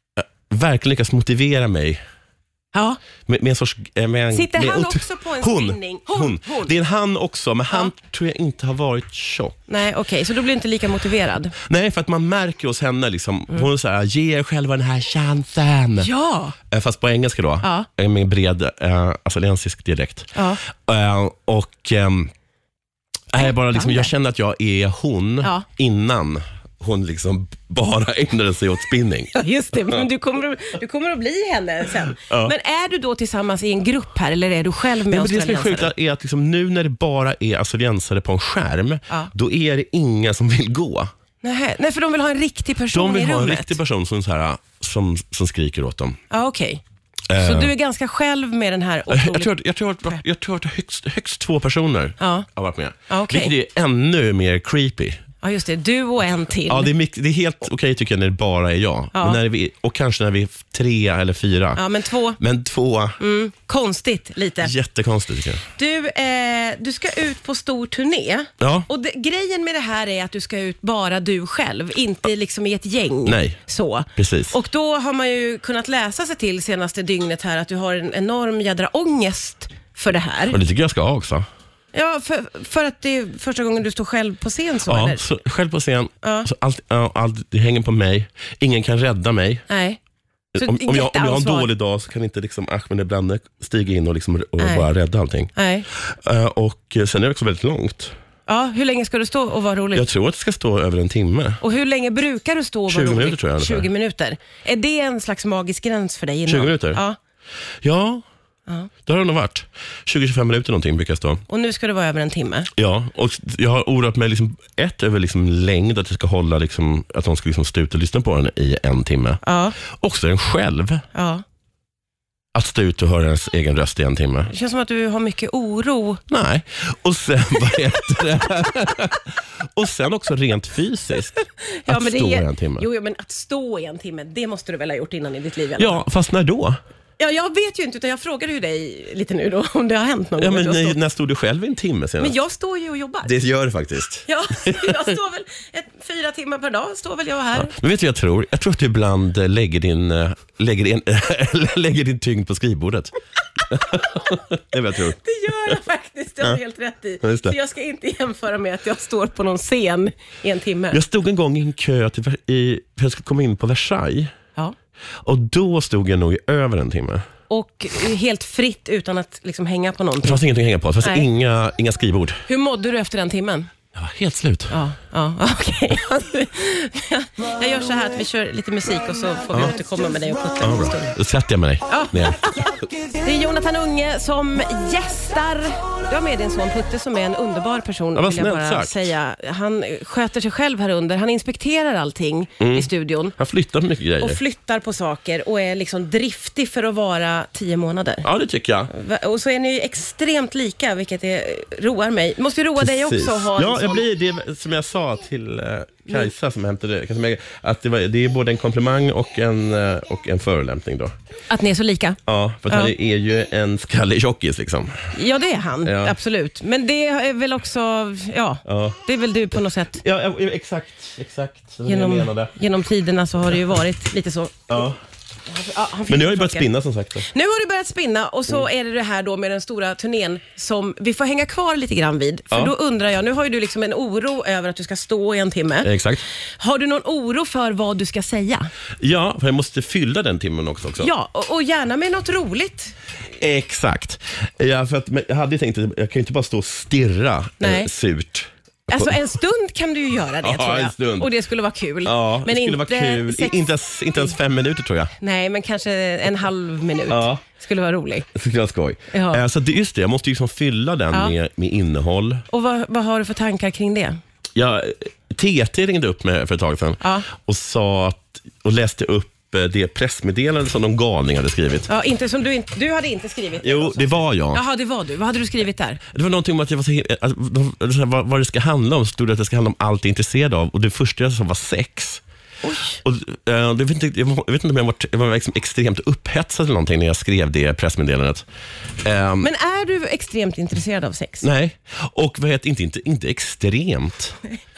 verkligen lyckas motivera mig. Ja. Med, med en sorts, äh, med en, Sitter med han otro- också på en hon, spinning? Hon, Hon, hon. Det är en han också, men han tror jag inte har varit tjock. Nej, okej. Så då blir du inte lika motiverad? Nej, för att man märker hos henne, liksom, hon är så här, ge er själva den här chansen. Mm. Ja. Eh, Fast på engelska då, Ja. Eh, med bred eh, australiensisk dialekt. Ja. Eh, och ehm, nej, bara liksom, Jag känner att jag är hon Ja. innan hon liksom bara ägnade sig åt spinning. Ja, Just det, men du kommer, du kommer att bli henne sen. Ja. Men är du då tillsammans i en grupp här eller är du själv med Nej, men det som är sjukt australiensare? är att liksom, nu när det bara är australiensare på en skärm, Ja. då är det ingen som vill gå. Nej, nej, för de vill ha en riktig person De vill i ha en rummet. riktig person som, så här, som, som skriker åt dem. Ja, okej. Så du är ganska själv med den här otroligt... Eh. Jag tror att, jag tror att, jag tror att högst, högst två personer Ja. har varit med. Ja, okej. Vilket är ännu mer creepy. Ja, just det. Du och en till. Ja, det är, mycket, det är helt okej tycker jag när det bara är jag. Ja. Men när vi, och kanske när vi är tre eller fyra. Ja, men två. Men två, Mm, konstigt lite. jättekonstigt tycker jag. Du, eh, du ska ut på stor turné. Ja. Och det, grejen med det här är att du ska ut bara du själv, inte liksom i ett gäng. Nej. Så. Precis. Och då har man ju kunnat läsa sig till senaste dygnet här att du har en enorm jädra ångest för det Och här. det tycker jag ska ha också. Ja, för, för att det är första gången du står själv på scen så, Ja, eller? så själv på scen, Ja. så allt, ja, allt det hänger på mig. Ingen kan rädda mig. Nej. Så Om, om, jag, om jag har en jätteansvar. dålig dag så kan inte liksom Ahmed Brande stiga in och, liksom, och Nej. bara rädda allting. Nej. Eh, och eh, Sen är det också väldigt långt. Ja, hur länge ska du stå och vara rolig? Jag tror att det ska stå över en timme. Och hur länge brukar du stå och vara 20 rolig? minuter tror jag ungefär. 20 minuter. Är det en slags magisk gräns för dig? Innan? 20 minuter? Ja. Ja, det har det nog varit. 20-25 minuter någonting brukar jag stå. Och nu ska du vara över en timme. Ja, och jag har oroat mig liksom, ett över liksom längd, att jag ska hålla liksom, att de ska liksom stå ut och lyssna på den i en timme. Ja. Också en själv, ja. att stå ut och höra ens egen röst i en timme. Det känns som att du har mycket oro. Nej, och sen vad heter det? och sen också rent fysiskt, Ja, att men det stå i är- en timme. Jo, jo, men att stå i en timme, det måste du väl ha gjort innan i ditt liv? eller? Ja, fast när då? ja jag vet ju inte, utan jag frågade ju dig lite nu då, om det har hänt någon Ja, gång. men att du har när, stått- när stod du själv i en timme senast? men jag står ju och jobbar. Det gör det faktiskt. Ja, jag står väl ett, fyra timmar per dag, står väl jag här. Men vet du vad jag tror? Jag tror att du ibland eh, lägger din, eh, lägger din, lägger din tyngd på skrivbordet. det är vad jag tror. Det gör jag faktiskt, det har du helt rätt i. Ja, just det. Så jag ska inte jämföra med att jag står på någon scen i en timme. Jag stod en gång i en kö till, i, för jag skulle komma in på Versailles. Ja. Och då stod jag nog i över en timme. Och eh, helt fritt utan att liksom hänga på Det någonting. fanns ingenting att hänga på. Det fanns Nej. inga, inga skrivbord. Hur mådde du efter den timmen? Jag var helt slut. Ja, ja okej. jag gör så här att vi kör lite musik och så får vi återkomma med dig och Putte. om en Ja, stund. bra. Då sätter jag med dig. Ner. Det är Jonathan Unge som gästar. Du har med din son Putte som är en underbar person. Ja, vad vill jag snällt bara sagt. säga. Han sköter sig själv här under. Han inspekterar allting i studion Jag har flyttat mycket och grejer. flyttar på saker och är liksom driftig för att vara tio månader. Ja, det tycker jag. Va- Och så är ni ju extremt lika, vilket är, roar mig. måste ju roa dig också att ha liksom- Ja, en jag sån- blir det som jag sa till eh, Kajsa som hämtade Kajsa Mega, att det, var, det är både en komplimang och en, eh, och en förolämpning då. att ni är så lika. Ja, för att Ja. han är ju en skallig tjockis liksom. Ja, det är han. Ja. Absolut. Men det är väl också, ja, Ja. det är väl du på något sätt. Ja, ja, exakt. Exakt. Det var det jag Genom, menade. genom tiderna så har det ju varit lite så. Ja. Ja, han fick Men nu har jag börjat tråkiga. spinna Mm. som sagt. så. Nu har du börjat spinna och så är det det här då med den stora turnén som vi får hänga kvar lite grann vid. För Ja. då undrar jag, nu har ju du liksom en oro över att du ska stå i en timme. Exakt. Har du någon oro för vad du ska säga? Ja, för jag måste fylla den timmen också. också. Ja, och, och gärna med något roligt. Exakt. Ja, för att, men jag hade ju tänkt att jag kan ju inte bara stå och stirra eh, Nej. surt. Alltså en stund kan du ju göra det Ja, tror jag. en stund. Och det skulle vara kul. Ja, men det skulle inte vara kul. Sex... Inte, ens, inte ens fem minuter tror jag. Nej, men kanske en halv minut Ja. skulle vara rolig. Det skulle vara skoj. Ja. Eh, Så det, just det, jag måste ju liksom fylla den Ja. med, med innehåll. Och vad, vad har du för tankar kring det? Jag, TT ringde upp mig för ett tag sedan Ja. och, sa att, och läste upp eh, det pressmeddelande som någon galning hade skrivit. Ja, inte som du, inte- du hade inte skrivit det. Jo, det var jag. Jaha, det var du. Vad hade du skrivit där? Det var någonting om att jag var så himla, att, de- så här, vad, vad det ska handla om, så stod det att det ska handla om allt jag är intresserad av och det första jag sa var sex. Och, eh, det vet inte, jag vet inte om jag var, jag var liksom extremt upphetsad eller någonting när jag skrev det pressmeddelandet. Ehm, Men är du extremt intresserad av sex? Nej, och vad heter, inte, inte, inte extremt.